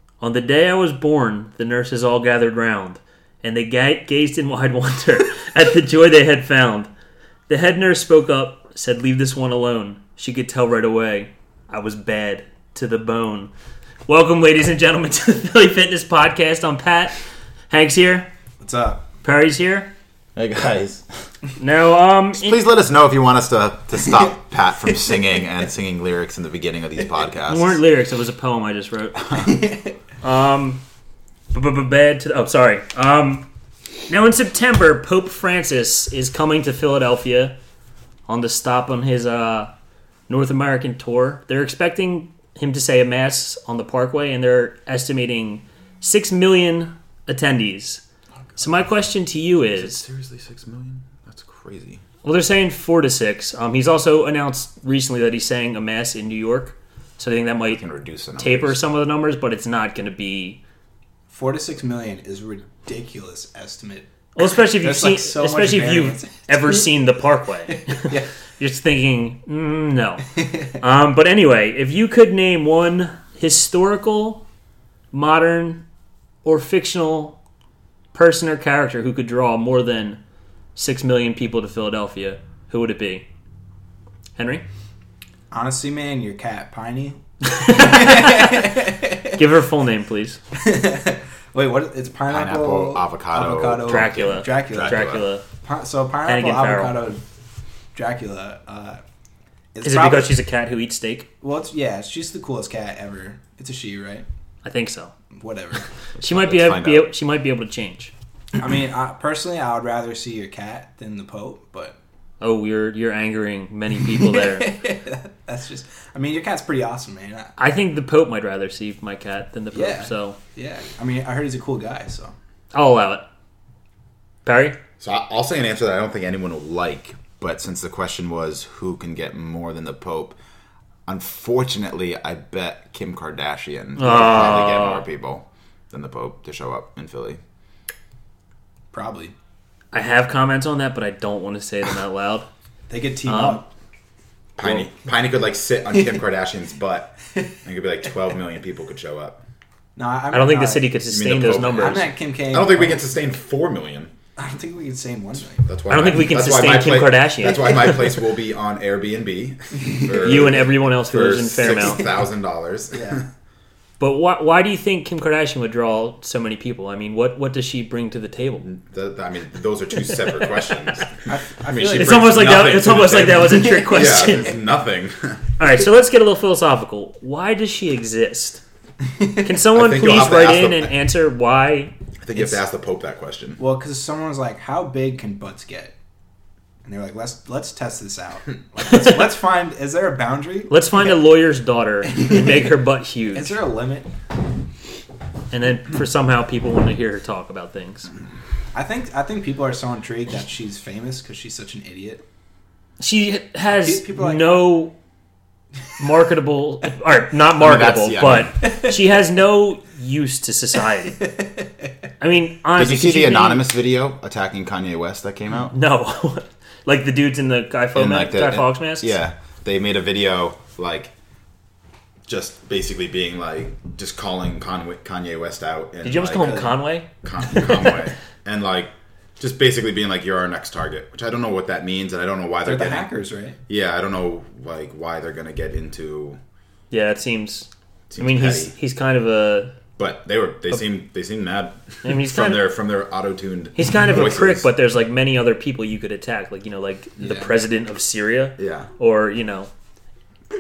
On the day I was born, the nurses all gathered round, and they ga- gazed in wide wonder at the joy they had found. The head nurse spoke up, said, Leave this one alone. She could tell right away I was bad to the bone. Welcome, ladies and gentlemen, to the Philly Fitness Podcast. I'm Pat. Hank's here. What's up? Perry's here. Hey guys, No, um, in- please let us know if you want us to, to stop Pat from singing and singing lyrics in the beginning of these podcasts. weren't lyrics. It was a poem I just wrote. um, bad to. Oh, sorry. Um, now in September, Pope Francis is coming to Philadelphia on the stop on his uh, North American tour. They're expecting him to say a mass on the Parkway, and they're estimating six million attendees. So my question to you is: Seriously, six million? That's crazy. well, they're saying four to six. Um, he's also announced recently that he's saying a mass in New York, so I think that might Can reduce the numbers. taper some of the numbers, but it's not going to be. Four to six million is a ridiculous estimate. Well, especially if you've There's, like, seen, so much especially if variance. you've ever seen the Parkway, Yeah. you're just thinking, mm, no. um, but anyway, if you could name one historical, modern, or fictional person or character who could draw more than six million people to Philadelphia, who would it be? Henry, Honestly, man, your cat, Piney. give her full name, please. Wait, what? It's pineapple, Pineapple, avocado, Dracula. Dracula. Dracula. Pi- so pineapple, Hannigan Farrell. avocado, Dracula. Uh, Is it probably- because she's a cat who eats steak? Well, it's, yeah, she's the coolest cat ever. It's a she, right? I think so. Whatever. She might be, let's able, find be out. able- she might be able to change. I mean, I, personally, I would rather see your cat than the Pope, but Oh, you're you're angering many people there. that's just. I mean, your cat's pretty awesome, man. I, I think the Pope might rather see my cat than the Pope, Yeah. so yeah, I mean, I heard he's a cool guy, so. I'll allow it. Perry, So I- I'll say an answer that I don't think anyone will like, but since the question was who can get more than the Pope, unfortunately, I bet Kim Kardashian will probably get more people than the Pope to show up in Philly. Probably. I have comments on that, but I don't want to say them out loud. They could team Um, up. Piney, Piney could like sit on Kim Kardashian's butt, and it could be like 12 million people could show up. No, I, I don't think the no, city could sustain those Pope? numbers. I'm not Kim K. I don't think we can sustain 4 million. I don't think we can say one thing. That's why I don't think we can that's why sustain my Kim pla- Kardashian. That's why my place will be on Airbnb. For, You and everyone else who for lives in Fairmount. six thousand dollars. Yeah. But why, why do you think Kim Kardashian would draw so many people? I mean, what, what does she bring to the table? I mean, those are two separate questions. I mean, feel she like- It's brings almost like that. nothing It's to the almost like that table. was a trick Yeah, question. it's nothing. All right, so let's get a little philosophical. Why does she exist? Can someone I think you'll please have to write ask in them. and answer why? I think you have to ask the Pope that question. Well, because someone was like, "How big can butts get?" And they were like, "Let's let's test this out. Like, let's, let's find is there a boundary? Let's find a lawyer's daughter and make her butt huge. Is there a limit?" and then for somehow people want to hear her talk about things. I think I think people are so intrigued that she's famous because she's such an idiot. She has Pe- people like- no marketable, or not marketable, yeah, but she has no use to society. I mean, Did honestly, you see could the be- anonymous video attacking Kanye West that came out? No, like the dudes in the Guy, Fo- And, Guy Fawkes masks. Yeah, they made a video like just basically being like just calling Conway, Kanye West out. And, Did you almost like, uh, call him Conway? Con- Conway, and like just basically being like, "You're our next target," which I don't know what that means, and I don't know why They're they're, the getting. hackers, right? Yeah, I don't know like why they're gonna get into. Yeah, it seems. I seems mean, he's petty. he's kind of a But they were they seemed they seemed mad mean, he's from kind of- their from their auto tuned. he's kind of a prick, but there's like many other people you could attack, like you know, like the Yeah. president of Syria, yeah, or you know,